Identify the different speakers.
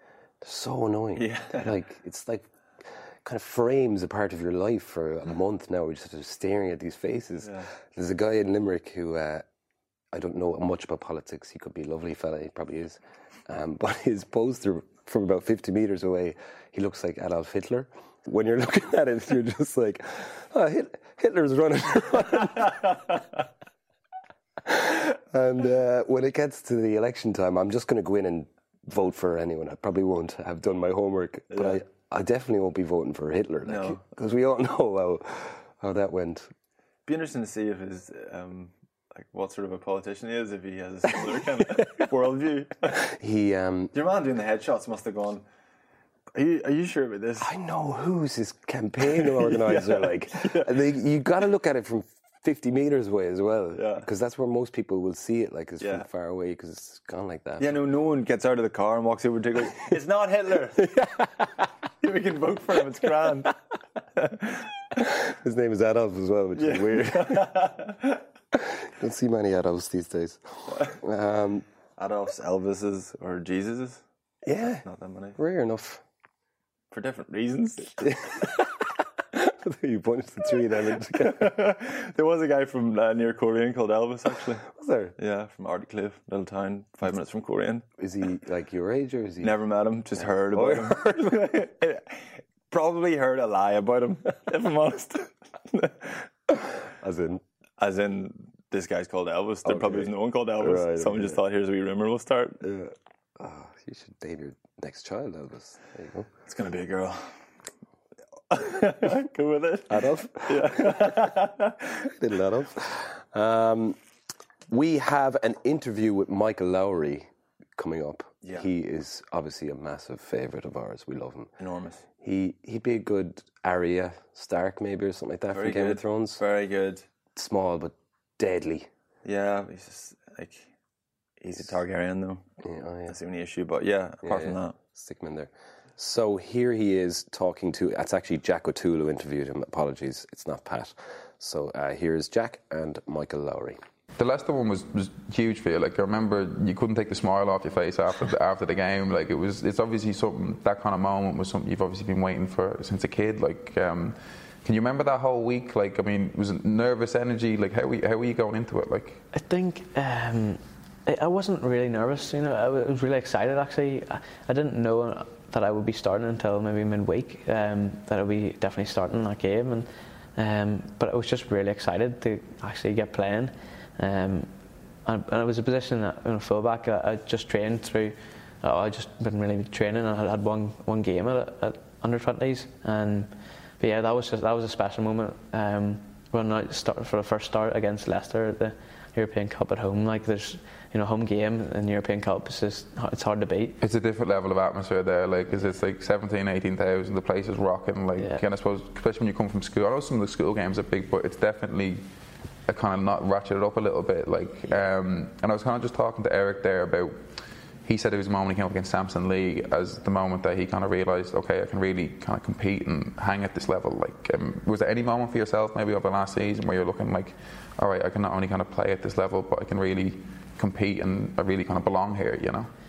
Speaker 1: They're so annoying.
Speaker 2: Yeah.
Speaker 1: like it's like kind of frames a part of your life for a month now. We're just sort of staring at these faces. There's a guy in Limerick who uh, I don't know much about politics. He could be a lovely fella. He probably is. Um, but his poster from about 50 meters away, he looks like Adolf Hitler. When you're looking at it, you're just like, oh, Hitler's running. And uh, when it gets to the election time, I'm just going to go in and vote for anyone. I probably won't have done my homework, but I, I definitely won't be voting for Hitler.
Speaker 2: Like, No.
Speaker 1: Because we all know how, how that went.
Speaker 2: Be interesting to see if his um, like what sort of a politician he is. If he has a similar kind of worldview.
Speaker 1: He, um,
Speaker 2: Your man doing the headshots must have gone. Are you are you sure about this?
Speaker 1: I know who's his campaign organizer. Like, they, you got to look at it from 50 meters away as well.
Speaker 2: Yeah.
Speaker 1: Because that's where most people will see it, like, it's
Speaker 2: Yeah.
Speaker 1: from far away because it's gone like that.
Speaker 2: Yeah, no, no one gets out of the car and walks over to go. It's not Hitler. we can vote for him. It's grand.
Speaker 1: His name is Adolf as well, which is weird. Don't see many Adolfs these days. Um,
Speaker 2: Adolf's, Elvises, or Jesus's.
Speaker 1: yeah,
Speaker 2: Not that many.
Speaker 1: rare enough.
Speaker 2: For different reasons.
Speaker 1: you pointed to three together.
Speaker 2: there was a guy from uh, near Coleraine called Elvis, actually.
Speaker 1: Was there?
Speaker 2: Yeah, from Articlave, little town, five minutes from Coleraine.
Speaker 1: Is he like your age or is he?
Speaker 2: Never met him, just heard about him. Probably heard a lie about him, if I'm honest.
Speaker 1: As in,
Speaker 2: As in, this guy's called Elvis. There probably was no one called Elvis.
Speaker 1: Right,
Speaker 2: Someone just thought, here's a wee rumor we'll start.
Speaker 1: oh, you should name your next child Elvis. There you go.
Speaker 2: It's going to be a girl. Go with it.
Speaker 1: Adolf. Little Adolf. Um, we have an interview with Michael Lowry coming up.
Speaker 2: Yeah.
Speaker 1: He is obviously a massive favourite of ours. We love him.
Speaker 2: Enormous.
Speaker 1: He he'd be a good Arya Stark maybe or something like that
Speaker 2: Very
Speaker 1: from Game
Speaker 2: good.
Speaker 1: of Thrones.
Speaker 2: Very good.
Speaker 1: Small but deadly.
Speaker 2: Yeah, he's just like, he's a Targaryen, though.
Speaker 1: Yeah, oh yeah.
Speaker 2: That's the only issue. But yeah, apart from
Speaker 1: yeah.
Speaker 2: that.
Speaker 1: Stick him in there. So here he is talking to. It's actually Jack O'Toole who interviewed him. Apologies, it's not Pat. So uh, here's Jack and Michael Lowry.
Speaker 3: The Leicester one was, was huge for you. Like I remember, you couldn't take the smile off your face after the, after the game. Like it was, it's obviously something. That kind of moment was something you've obviously been waiting for since a kid. Like, um, can you remember that whole week? Like, I mean, was it nervous energy? Like, how were you, how were you going into it? Like,
Speaker 4: I think um, I, I wasn't really nervous. You know, I was really excited. Actually, I, I didn't know that I would be starting until maybe midweek. Um, that I would be definitely starting that game, and um, but I was just really excited to actually get playing. Um, and, and it was a position that you know, fullback. I, I just trained through. Uh, I just been really training. and I had, one one game at, at under twenties, and but yeah, that was just that was a special moment. Um, running out start for the first start against Leicester at the European Cup at home. Like there's you know home game in the European Cup. It's just it's hard to beat.
Speaker 3: it's a different level of atmosphere there. Like, 'cause it's like 17, 18,000. The place is rocking. Like,
Speaker 4: Yeah.
Speaker 3: and I suppose, especially when you come from school. I know some of the school games are big, but it's definitely a kind of not ratcheted up a little bit. Like, um, and I was kind of just talking to Eric there about he said it was the moment he came up against Samson Lee as the moment that he kind of realised, okay, I can really kind of compete and hang at this level. Like, um, was there any moment for yourself, maybe over the last season, where you're looking like, all right, I can not only kind of play at this level, but I can really compete and I really kind of belong here, you know?